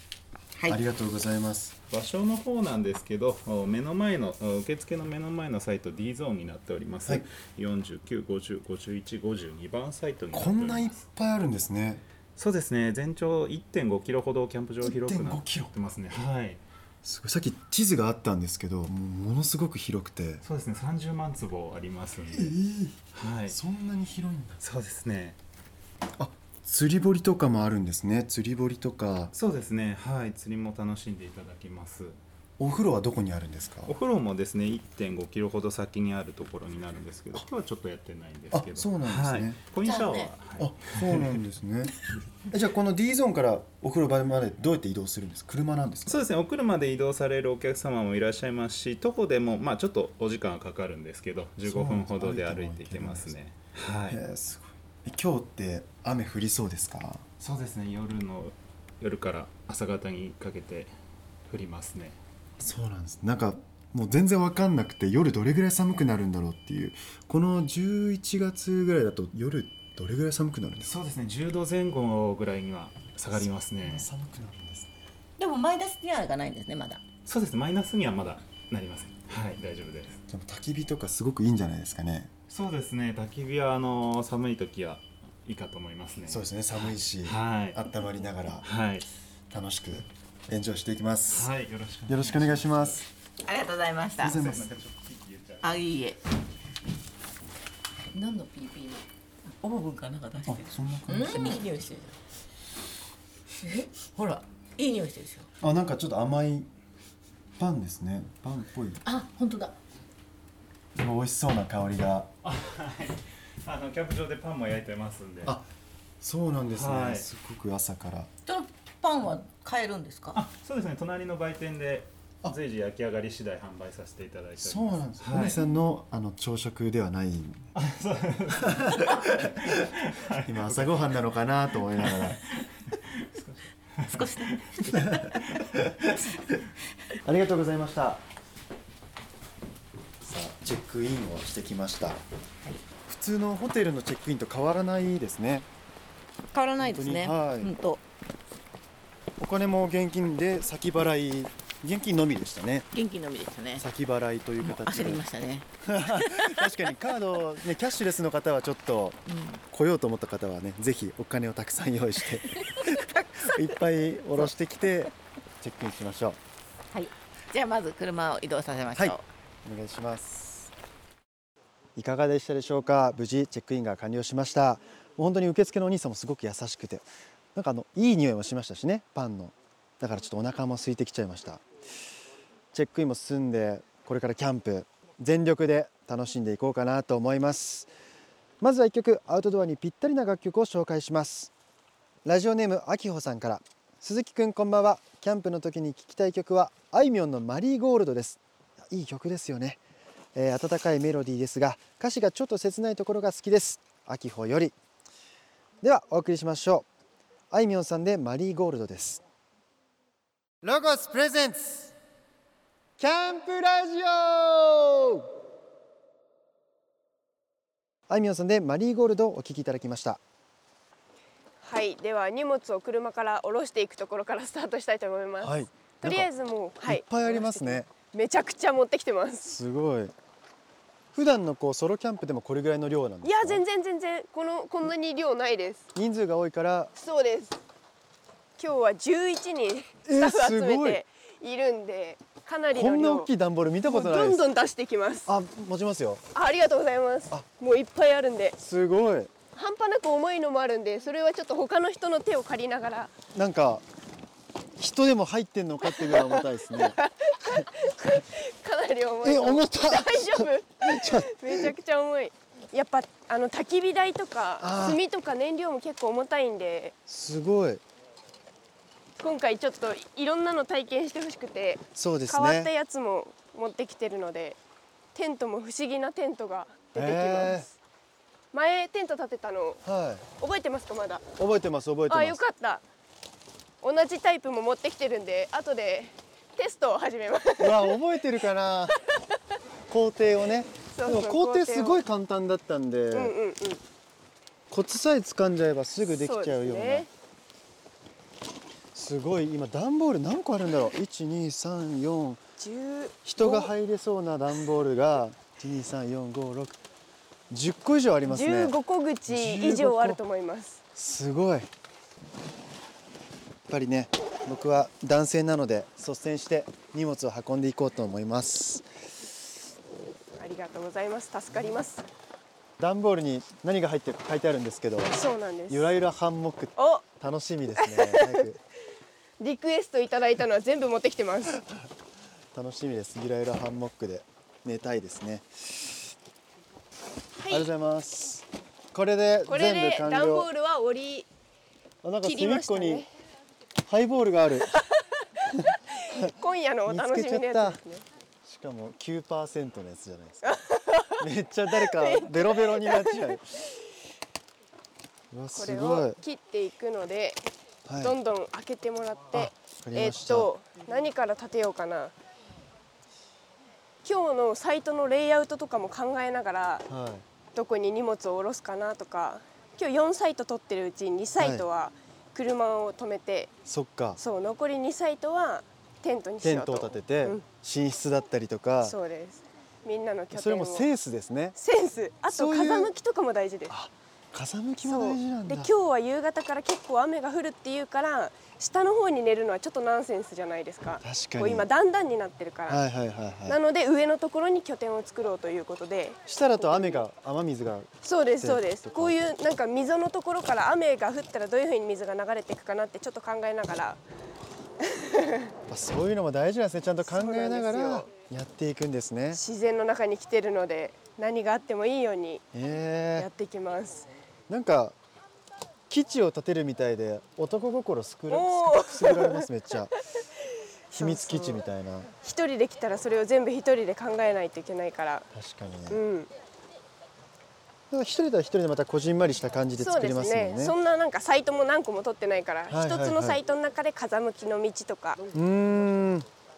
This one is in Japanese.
いありがとうございます場所の方なんですけどお目の前のお受付の目の前のサイト D ゾーンになっております、はい49505152番サイトになってこおりんまなすいっぱいあるんですねそうですね全長1.5キロほどキャンプ場広くな1.5っキロてますねはいすごいさっき地図があったんですけどもうものすごく広くて、そうですね30万坪ありますんで、はいそんなに広いんだそうですねあ釣り堀とかもあるんですね釣り堀とかそうですねはい釣りも楽しんでいただきますお風呂はどこにあるんですかお風呂もですね1.5キロほど先にあるところになるんですけど今日はちょっとやってないんですけどあそうなんですねはい、コインシャワーは、はあい、そうなんですね えじゃあこの D ゾーンからお風呂場までどうやって移動するんですか車なんですかそうですねお車で移動されるお客様もいらっしゃいますし徒歩でもまあちょっとお時間はかかるんですけど15分ほどで歩いていけますねはい、えーすごいえ今日って雨降りそうですかそうですね夜の夜から朝方にかけて降りますねそうなんですなんかもう全然わかんなくて夜どれぐらい寒くなるんだろうっていうこの11月ぐらいだと夜どれぐらい寒くなるんですかそうですね10度前後ぐらいには下がりますね寒くなるんですねでもマイナスにはがないんですねまだそうですねマイナスにはまだなりませんはい大丈夫ですでも焚き火とかすごくいいんじゃないですかねそうですね焚き火はあの寒い時はいいかと思いますねそうですね寒いし、はい温まりながらはい楽しくエンジョイしていきます、はいよろしくよろしくお願いしますありがとうございましたありがとうございますなんかちょっと息言っちゃうあいいえ何の PP のオーブンかなんか出してあるそんなう感じん、いい匂いしてるじゃん。え、ほら、いい匂いしてるでしょ。あなんかちょっと甘いパンですねパンっぽいあ、本当だ。美味しそうな香りがあはいあのキャンプ場でパンも焼いてますんであそうなんですね、はいすごく朝からちょっパンは買えるんですかあそうですね隣の売店で随時焼き上がり次第販売させていただいておりますそうなんです。はい梅さんのあの朝食ではない。 今朝ごはんなのかなと思いながら。少 しだけ ありがとうございました。さあチェックインをしてきました。普通のホテルのチェックインと変わらないですね。変わらないですね本当にはいうんとお金も現金で先払い、現金のみでしたね。元気のみでしたね先払いというもう形焦でり。ましたね、確かにカードねキャッシュレスの方はちょっとうん、来ようと思った方はねぜひお金をたくさん用意して いっぱい下ろしてきてチェックインしましょう。はいじゃあまず車を移動させましょう、はいお願いしますいかがでしたでしょうか無事チェックインが完了しましたもう本当に受付のお兄さんもすごく優しくてなんかあのいい匂いもしましたしねパンのだからちょっとお腹も空いてきちゃいましたチェックインも済んでこれからキャンプ全力で楽しんでいこうかなと思いますまずは一曲アウトドアにぴったりな楽曲を紹介しますラジオネームあきほさんから鈴木くんこんばんはキャンプの時に聴きたい曲はあいみょんのマリーゴールドですいい曲ですよね、えー温かいメロディーですが歌詞がちょっと切ないところが好きですあきほよりではお送りしましょうあいみょんさんでマリーゴールドですロゴスプレゼンツキャンプラジオあいみょんさんでマリーゴールドをお聞きいただきましたはい、では荷物を車から下ろしていくところからスタートしたいと思います。はいとりあえずもう、はいっぱいあります。ねめちゃくちゃ持ってきてます。すごい普段のこうソロキャンプでもこれぐらいの量なんでいすやか、全然全然、この、こんなに量ないです。人数が多いからそうです。今日は11人えスタッフす集ごいめているんで、かなりこの量。んな大きい段ボール見たことないどでんすどん出してきます。ああ持ちますよありがとうございますあ。もういっぱいあるんで、すごい半端なく重いのもあるんで、それはちょっと他の人の手を借りながら。なんか人でも入ってんのかってぐらい重たいで すねかなり重いえと思う。重た大丈夫。めちゃくちゃ重いやっぱあの焚き火台とあかー炭とか燃料も結構重たいんですごい今回ちょっといろんなの体験してほしくて、そうです変わったねやつも持ってきてるのでテントも不思議なテントが出てきへます、前テント建てたのはい覚えてますかまだ覚えてます覚えてあますよかった同じタイプも持ってきてるんで後でテストを始めますうわ覚えてるかな工程をねそうでそうも工程すごいい簡単だったんで、うんうんうんコツさえ掴んじゃえばすぐできちゃうようなそですねすごい今段ボール何個あるんだろう1234 10人が入れそうな段ボールが123456 10個以上ありますね15個口以上あると思いますすごいやっぱりね僕は男性なので率先して荷物を運んでいこうと思いますありがとうございます。助かります。段ボールに何が入ってるか書いてあるんですけどそうなんです。ゆらゆらハンモックお、楽しみですね早くリクエストいただいたのは全部持ってきてます。楽しみですゆらゆらハンモックで寝たいですね、はありがとうございますこれでこれ全で部完段ボ了ールは折りあなんか切りました隅っこにね。ハイボールがある今夜のお楽しみのやつですね。しかも9%のやつじゃないですかめっちゃ誰か ベロベロになっちゃううわこすれごい、はを切っていくので、い、どんどん開けてもらっあてわ、かりえまっしたと何から立てようかな。今日のサイトのレイアウトとかも考えながらはいどこに荷物を下ろすかなとか今日4サイト取ってるうち2サイトは車を止めて、そっかそう残り2サイトはテントにしテよンうトとを立てて、うん寝室だったりとかそそうですみんなの拠れ点もをセンスですねセンスあとそういう風向きとかも大事ですあ風向きもそう大事なんでだ今日は夕方から結構雨が降るっていうから下の方に寝るのはちょっとナンセンスじゃないですか確かにこう今だんだんになってるから、はいはいはいはないので上のところに拠点を作ろうということでしたらと雨が雨水がそうですそうでテントすとかこういうなんか溝のところから雨が降ったらどういうふうに水が流れていくかなってちょっと考えながらやっぱそういうのも大事なんですねちゃんと考えながそうなんらでやっていくんですね自然の中に来てるので何があってもいいようにえやっていきますー、なんか基地を建てるみたいで男心すくらおーくすぐられますめっち ゃ秘密基地みたいな一人で来たらそれを全部一人で考えないといけないから確かにね、うだかんら一人では一人でまたこじんまりした感じでそう作でりすますよねねそんななんかサイトも何個も取ってないから一、はいはいはいつのサイトの中で風向きの道とかうーん